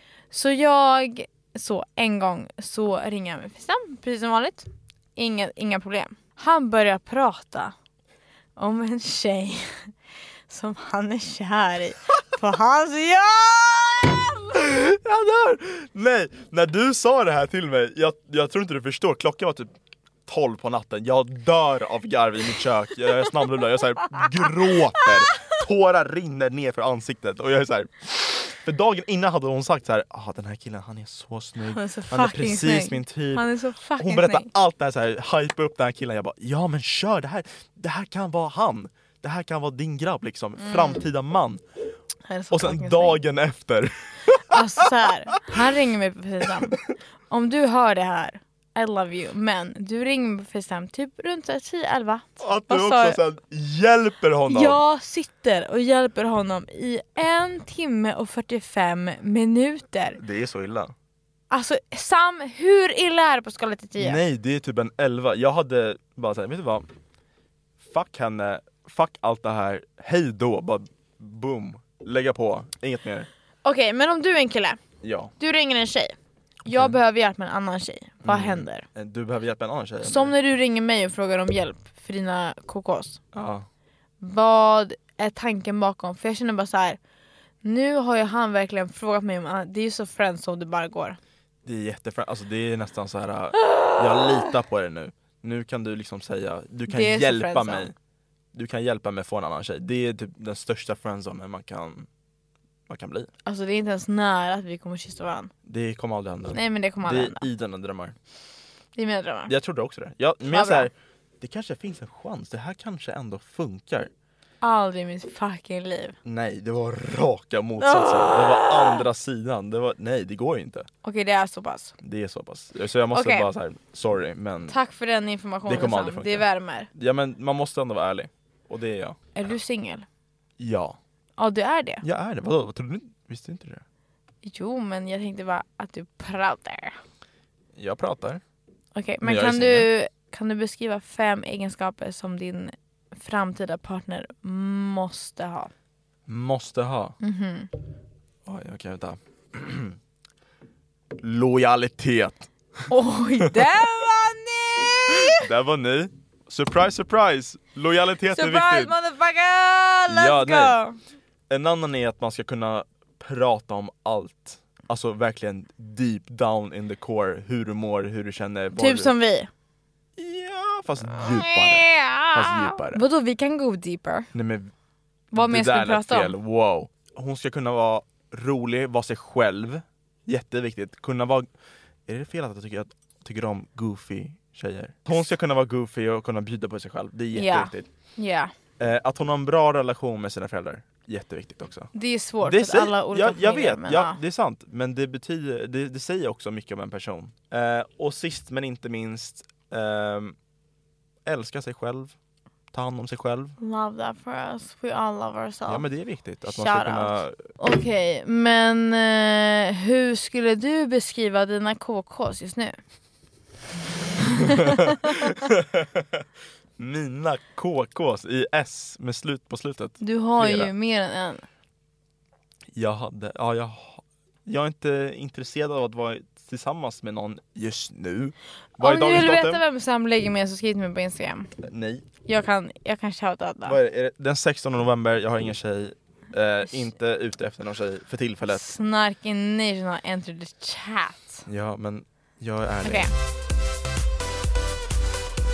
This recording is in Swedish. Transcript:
Så jag, så en gång så ringer han mig på Facetime precis som vanligt. Inga, inga problem. Han börjar prata om en tjej som han är kär i på hans jobb! Jag dör! Nej, när du sa det här till mig, jag, jag tror inte du förstår, klockan var typ 12 på natten, jag dör av garv i mitt kök, jag, jag snabblullar, jag så här, gråter, tårar rinner ner för ansiktet och jag är så här. För dagen innan hade hon sagt så här, ah, den här killen han är så snygg, Han är så han är fucking precis snygg." min typ. Han är så fucking hon berättar snygg. allt det här, så här hype upp den här killen. Jag bara, ja men kör, det här, det här kan vara han. Det här kan vara din grabb liksom, framtida man. Han är så Och sen Mm. fucking dagen efter, Alltså så här, han ringer mig på Facetime. Om du hör det här, I love you. Men du ringer mig på Facetime typ runt så här 10-11. att du Vad sa också sen hjälper honom. Jag sitter och hjälper honom i en timme och 45 minuter. Det är så illa. Alltså Sam, hur illa är det på skala till 10? Nej, det är typ en 11. Jag hade bara såhär, vet du vad? Fuck henne, fuck allt det här, hej då, bara boom, lägga på, inget mer. Okej, men om du är en kille, Ja, du ringer en tjej. Jag behöver hjälp med en annan tjej. Vad händer? Eh, du behöver hjälp med en annan tjej. Som när du ringer mig och frågar om hjälp för dina kokos. Ja. Vad är tanken bakom? För jag känner bara så här. Nu har ju han verkligen frågat mig om annat. Det är ju så friends som det bara går. Det är jättefränt, alltså det är nästan så här. äh, jag litar på dig nu. Nu kan du liksom säga, du kan Det är så hjälpa friendzone. mig. Du kan hjälpa mig få en annan tjej. Det är typ den största friendzonen man kan, man kan bli. Alltså det är inte ens nära att vi kommer kyssa varandra. Det kommer aldrig hända. Nej men det kommer aldrig det hända. är i dina drömmar. Det är mina drömmar. Jag trodde också det. Jag, men bra. jag så här, det kanske finns en chans, det här kanske ändå funkar. Aldrig i mitt fucking liv. Nej, det var raka motsatsen. Ah. Det var andra sidan. Det var, nej, det går ju inte. Okej det är så pass. Det är så pass. Så jag måste Okej. bara så här, sorry men, Tack för den informationen Det kommer Sam. aldrig funka. Det värmer. ja, men man måste ändå vara ärlig. Och det är jag. Är du singel? Ja. Ja du är det. Jag är det, vadå? Trodde du, visste du inte det? Jo men jag tänkte bara att du pratar. Jag pratar. Okej Men men jag är kan du, kan du beskriva fem egenskaper som din framtida partner måste ha? Måste ha. mm Mhm. Oj, okej vänta. Lojalitet. Oj, där var ni! Där var ni. Surprise, surprise! Lojalitet är Surprise viktigt. motherfucker! Let's Ja, nej. go! En annan är att man ska kunna prata om allt. Alltså verkligen deep down in the core, hur du mår, hur du känner. vad Typ du... som vi. Ja, fast djupare. Fast djupare. Vadå, vi kan gå deeper? Nej men Vad det mer ska där vi lät prata fel. om? Wow. Hon ska kunna vara rolig, vara sig själv. Jätteviktigt. Kunna vara... Är det fel att jag tycker, att, tycker om goofy tjejer? Hon ska kunna vara goofy och kunna bjuda på sig själv. Det är Ja. jätteviktigt. Ja, Eh, att hon har en bra relation med sina föräldrar. Jätteviktigt också. det är svårt Det för säger- att alla har olika jag, jag familjer, vet, men ja, ja. det är sant. Men det, betyder, det, det säger också mycket om en person. Eh, och sist men inte minst, ehm, älska sig själv, ta hand om sig själv. Love that for us, we all love Ja, ourselves. men det är viktigt att man Shout ska kunna... Okej, men eh, hur skulle du beskriva dina KKs just nu? Mina KKs i S med slut på slutet. Du har Flera. ju mer än en. Jag hade, ja jag, jag är inte intresserad av att vara tillsammans med någon just nu. Vad är Om ni dagens vill datum? veta vem Sam lägger med så skriv till mig på Instagram. Nej. Jag kan, jag kan shouta alla. Vad är det? Är det? Den 16 november, jag har ingen tjej. Eh, inte ute efter någon tjej för tillfället. Snarky Nation har entered the chat. Ja, men jag är ärlig. Okej,